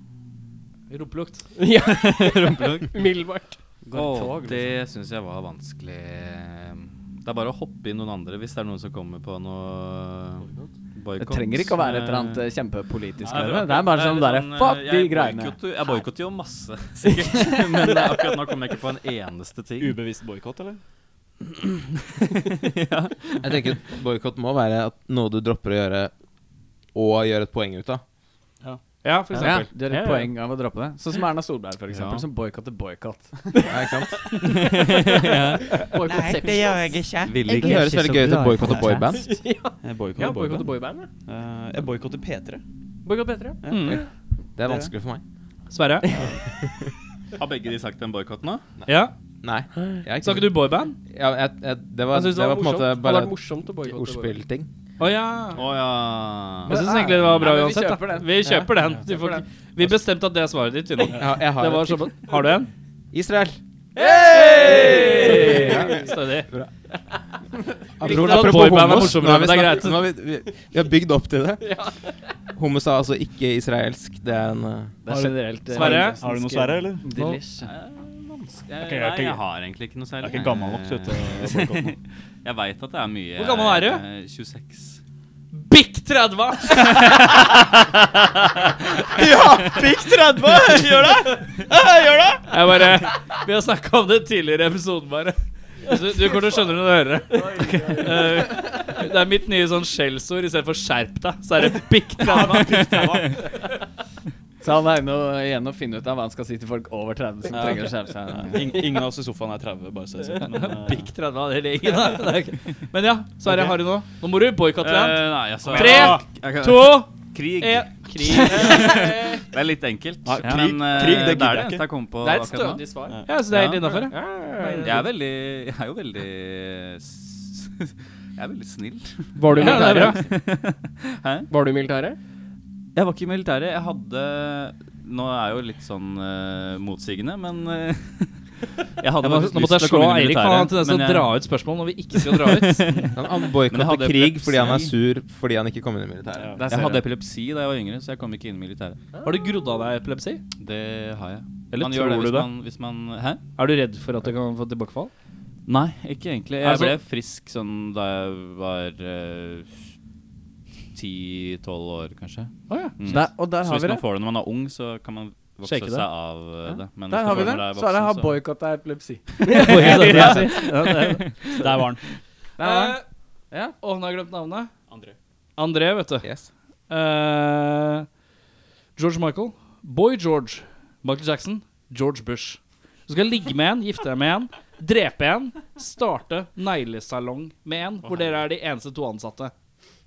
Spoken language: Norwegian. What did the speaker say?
Rumpelukt. Ja. Umiddelbart. Åh, liksom. det syns jeg var vanskelig. ehm, Det er bare å hoppe inn noen andre hvis det er noen som kommer på noe Det boikott. trenger ikke å være et eller annet eh, kjempepolitisk. Nei, eller noe. det er bare sånn derre eh, Fuck de jeg greiene. boykotter- Jeg boikotter jo masse, sikkert. Men det er akkurat nå kommer jeg ikke på en eneste ting. Ubevisst boikott, eller? Jeg tenker Boikott må være at noe du dropper å gjøre, og gjør et poeng ut av. Ja, for Ja, eksempel. du har et poeng av å droppe det. Sånn som Erna Solberg, for eksempel. Ja. Som boikotter boikott. Ja, ikke sant? Boikott sepsis. Vil Det høres veldig gøy ut å boikotte boyband. Jeg Ja, boikotter boikott og boyband. boyband. ja. Eh, jeg boikotter P3. Boikott P3. ja. Det er vanskelig for meg. Sverre? Har begge de sagt den boikotten nå? Ja? Nei. Jeg, Sa ikke du boyband? ja, jeg, jeg, det var, Han det syntes det var var på en morsomt. måte Han bare hadde vært morsomt å boikotte boyband. ordspillting. Å ja. Å ja. Jeg syns egentlig det var bra Ja, men vi uansett. da. kjøper den. Vi kjøper den. Du får, ikke- vi bestemte at det er svaret ditt. Tina. Jeg har- Det jeg har var et sånn Har du en? Israel. Stødig. Apropos, at apropos boyband er homos, morsommere, nå har men vi, det er snakket- nå har vi, vi, vi har bygd opp til det. Homos er altså ikke israelsk. Det er en eh, Det er generelt eh, Sverre? Har du noe sverre, eller? Delish. Jeg, jeg er nei, ikke- jeg har egentlig ikke noe Jeg særlig. er ikke gammel nok til å boikotte noe. Jeg veit at det er mye Hvor gammel er du? eh, 26. Bikk 30! Pikk 30! Gjør det! Jeg bare Vi har snakka om det tidligere i episoden, bare. Du, du kommer til å skjønne det når du hører det. Eh, det er mitt nye sånn skjellsord. Istedenfor 'skjerp deg', så er det 'pikk deg'. Så han er inne og, igjen å finne ut av hva han skal si til folk over 30 som trenger å skjerpe seg. Ing- Ingen av oss i sofaen er 30, bare så jeg sier. Men, eh, Pikk 30, det ligger der. Det er ikke- Men ja, Sverre, har du noe? Eh, Nå må du boikotte land. Eh, nei, altså, Tre, jeg kan- To, Krig. én Krig. Det er litt enkelt. Nei, Ja. krig- eh, krig, det det gidder jeg er det eneste jeg kom på Det er et akkurat nå. stødig svar. Ja, så det er helt Ja. innafor, det. Jeg er veldig Jeg er jo veldig s- Jeg er veldig snill. Var du i Ja, det er bra. militæret? Var du i militæret? Jeg var ikke i militæret. Jeg hadde Nå er jeg jo litt sånn eh, motsigende, men eh, Jeg hadde Jeg må, faktisk nå måtte lyst til å jeg slå komme inn i Eirik, for han har militæret, tendens til men å jeg- dra ut spørsmål når vi ikke skal dra ut. Han, han Men jeg hadde boikotter krig epilepsi. fordi han er sur fordi han ikke kom inn i militæret. ja. Jeg hadde epilepsi da jeg var yngre, så jeg kom ikke inn i militæret. Har du grodd av deg epilepsi? Det har jeg. Eller man tror gjør det du hvis det? man, hvis man Hæ? Er du redd for at du kan få tilbakefall? Nei, ikke egentlig. Jeg Altså- ble frisk sånn da jeg var ti-tolv år, kanskje. Å ja. Mm. Der, og der så har hvis vi man det. får det når man er ung, så kan man vokse Shake det. seg av eh, det. Men hvis Der du har får vi det når det. du er voksen, Sverre har så- boikotta epilepsi. Der var den. Eh, Ja. Og hun har glemt navnet. André. André, vet du. Yes. Eh, George Michael. Boy George. Michael Jackson. George Bush. Du skal ligge med en, gifte deg med en, drepe en, starte neglesalong med en, hvor dere er de eneste to ansatte.